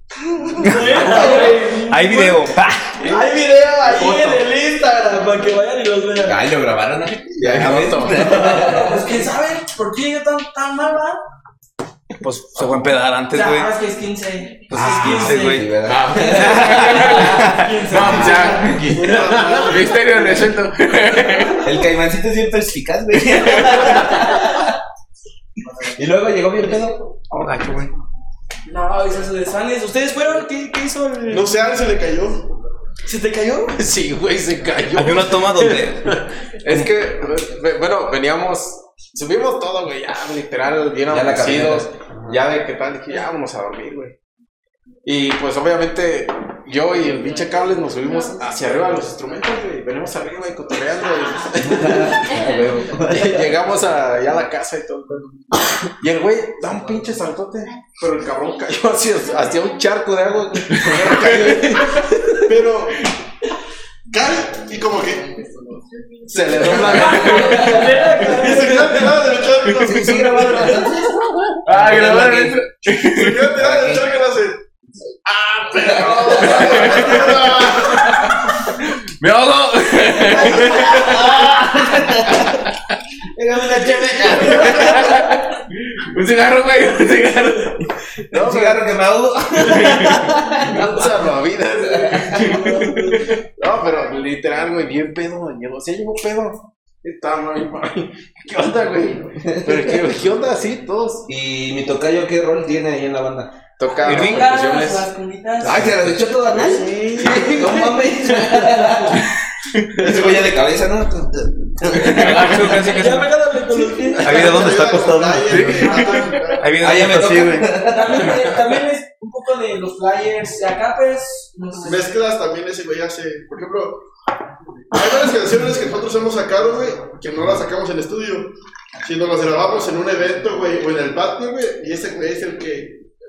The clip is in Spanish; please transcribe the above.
Hay Pues, Hay video. video ahí en el Instagram para que vayan y los vean. Ay, lo grabaron. Ya, Ya, ya, ves. ya. Pues quién sabe por qué yo tan, tan mal, ¿verdad? Pues se fue a empedar O antes, sea, güey. ahora es que es 15. Pues es 15, güey. Ah. No, No, pues ya. Misterio resuelto. El caimancito es bien perspicaz, güey. y luego llegó bien pedo. Oh, gacho, güey. No, hizo sus desfanes. ¿Ustedes fueron? ¿Qué, qué hizo el.? No sé, a él se le cayó. ¿Se te cayó? Sí, güey, se cayó. Hay una toma donde. Es que, ve- bueno, veníamos, subimos todo, güey, ya, literal, bien Ya la amanecidos, ya de qué tal, dije, ya vamos a dormir, güey. Y pues obviamente yo y el pinche cables nos subimos hacia arriba de los instrumentos, güey, venimos arriba y cotorreando. y- y llegamos a, ya a la casa y todo. el pedo. Y el güey da un pinche saltote, pero el cabrón cayó hacia, hacia un charco de agua. güey. Pero cae y como que. Se le dobla la Y se queda tirado del charco. Sí, sí, grabaron entonces. Ah, grabaron eso. Se queda tirado del charco y no sé. ¡Me ahogo! Era una chévere. Un cigarro, güey, un cigarro. Un cigarro que me ahogo. salvavidas. No, pero literal, güey, bien pedo, llegó, sí llegó pedo. Estaba muy mal. ¿Qué onda, güey? Pero qué, qué onda así, todos Y mi tocayo, ¿qué rol tiene ahí en la banda? tocaban Irving. Las las percusiones. cumbitas. Ay, se las echó todas, ¿no? Sí. No mames. Ese güey ya de cabeza, ¿no? Gacho, casi que se. Ya pegándole con los pies. Ahí viene donde está acostado. Ahí viene Ahí ya donde me está así, toca. güey. También, también es un poco de los flyers. Y acá, pues. No sé. Mezclas también ese güey hace. Por ejemplo, hay varias canciones que nosotros hemos sacado, güey, que no las sacamos en estudio, sino las grabamos en un evento, güey, o en el patio, güey, y ese güey es el que